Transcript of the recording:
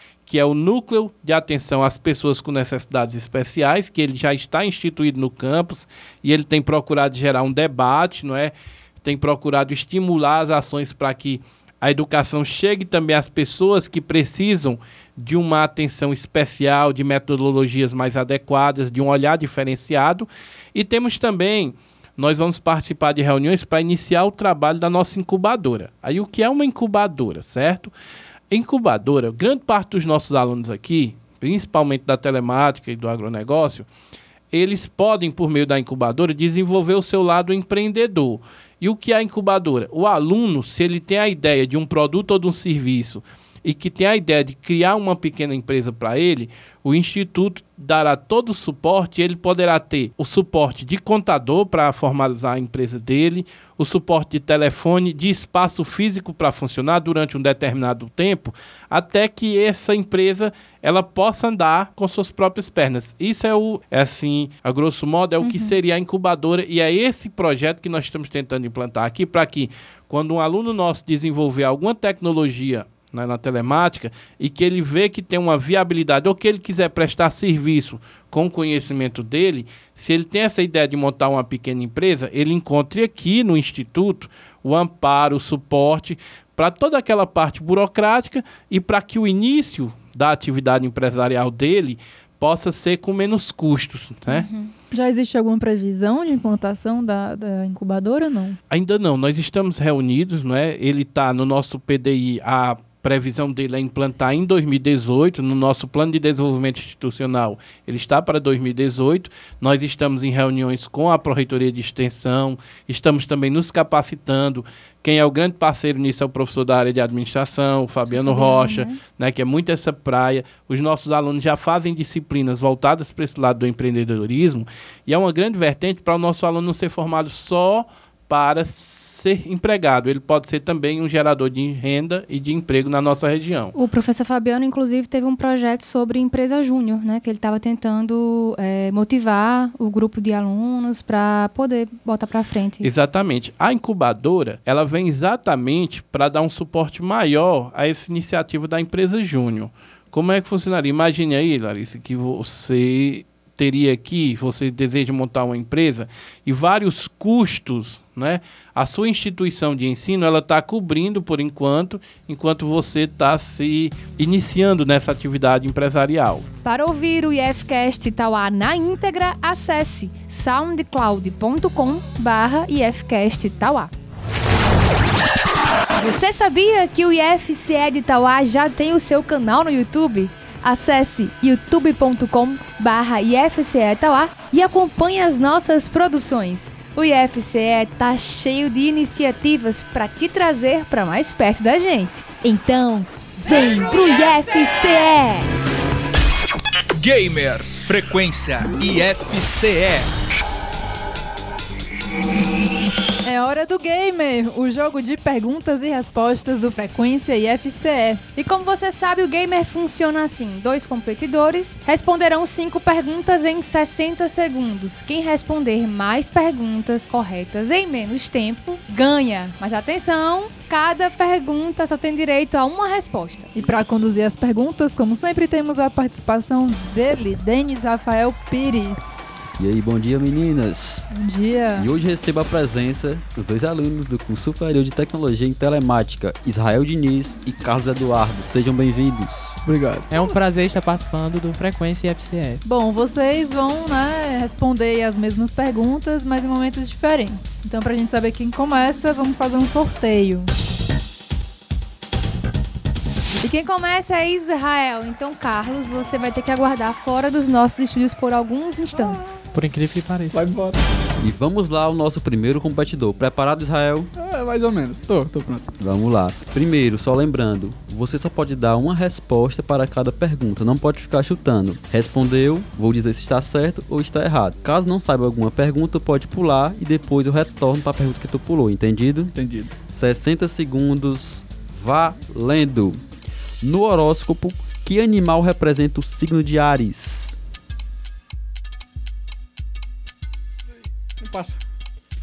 que é o núcleo de atenção às pessoas com necessidades especiais, que ele já está instituído no campus e ele tem procurado gerar um debate, não é? Tem procurado estimular as ações para que a educação chegue também às pessoas que precisam de uma atenção especial, de metodologias mais adequadas, de um olhar diferenciado. E temos também, nós vamos participar de reuniões para iniciar o trabalho da nossa incubadora. Aí o que é uma incubadora, certo? Incubadora, grande parte dos nossos alunos aqui, principalmente da telemática e do agronegócio, eles podem, por meio da incubadora, desenvolver o seu lado empreendedor. E o que é a incubadora? O aluno, se ele tem a ideia de um produto ou de um serviço e que tem a ideia de criar uma pequena empresa para ele, o Instituto dará todo o suporte. Ele poderá ter o suporte de contador para formalizar a empresa dele, o suporte de telefone, de espaço físico para funcionar durante um determinado tempo, até que essa empresa ela possa andar com suas próprias pernas. Isso é o, é assim, a grosso modo, é o que seria a incubadora e é esse projeto que nós estamos tentando implantar aqui para que quando um aluno nosso desenvolver alguma tecnologia né, na telemática e que ele vê que tem uma viabilidade ou que ele quiser prestar serviço com o conhecimento dele, se ele tem essa ideia de montar uma pequena empresa, ele encontre aqui no Instituto o amparo, o suporte para toda aquela parte burocrática e para que o início da atividade empresarial dele possa ser com menos custos, né? Já existe alguma previsão de implantação da, da incubadora ou não? Ainda não, nós estamos reunidos, não é? Ele está no nosso PDI, a previsão dele é implantar em 2018, no nosso plano de desenvolvimento institucional, ele está para 2018. Nós estamos em reuniões com a Pró-Reitoria de Extensão, estamos também nos capacitando. Quem é o grande parceiro nisso é o professor da área de administração, o Fabiano Rocha, né, que é muito essa praia. Os nossos alunos já fazem disciplinas voltadas para esse lado do empreendedorismo e é uma grande vertente para o nosso aluno não ser formado só para ser empregado. Ele pode ser também um gerador de renda e de emprego na nossa região. O professor Fabiano, inclusive, teve um projeto sobre empresa júnior, né? Que ele estava tentando eh, motivar o grupo de alunos para poder botar para frente. Exatamente. A incubadora, ela vem exatamente para dar um suporte maior a essa iniciativa da empresa júnior. Como é que funcionaria? Imagine aí, Larissa, que você teria aqui, você deseja montar uma empresa e vários custos, né? A sua instituição de ensino ela está cobrindo por enquanto, enquanto você está se iniciando nessa atividade empresarial. Para ouvir o IFCast Tauá na íntegra, acesse soundcloud.com barra IFCast Tauá. Você sabia que o IFCE de Tauá já tem o seu canal no YouTube? Acesse youtube.com barra IFCE e acompanhe as nossas produções. O IFCE tá cheio de iniciativas para te trazer para mais perto da gente. Então, vem pro IFCE! Gamer Frequência IFCE. Hora do Gamer, o jogo de perguntas e respostas do Frequência e FCE. E como você sabe, o gamer funciona assim: dois competidores responderão cinco perguntas em 60 segundos. Quem responder mais perguntas corretas em menos tempo ganha. Mas atenção, cada pergunta só tem direito a uma resposta. E para conduzir as perguntas, como sempre, temos a participação dele, Denis Rafael Pires. E aí, bom dia meninas! Bom dia. E hoje recebo a presença dos dois alunos do curso superior de tecnologia em telemática, Israel Diniz e Carlos Eduardo. Sejam bem-vindos. Obrigado. É um prazer estar participando do Frequência FCE. Bom, vocês vão né, responder as mesmas perguntas, mas em momentos diferentes. Então, pra gente saber quem começa, vamos fazer um sorteio. E quem começa é Israel. Então, Carlos, você vai ter que aguardar fora dos nossos estúdios por alguns instantes. Por incrível que pareça. Vai embora. E vamos lá ao nosso primeiro competidor. Preparado, Israel? É, mais ou menos. Tô, tô pronto. Vamos lá. Primeiro, só lembrando, você só pode dar uma resposta para cada pergunta, não pode ficar chutando. Respondeu, vou dizer se está certo ou está errado. Caso não saiba alguma pergunta, pode pular e depois eu retorno para a pergunta que tu pulou, entendido? Entendido. 60 segundos valendo. No horóscopo, que animal representa o signo de Ares? Não passa.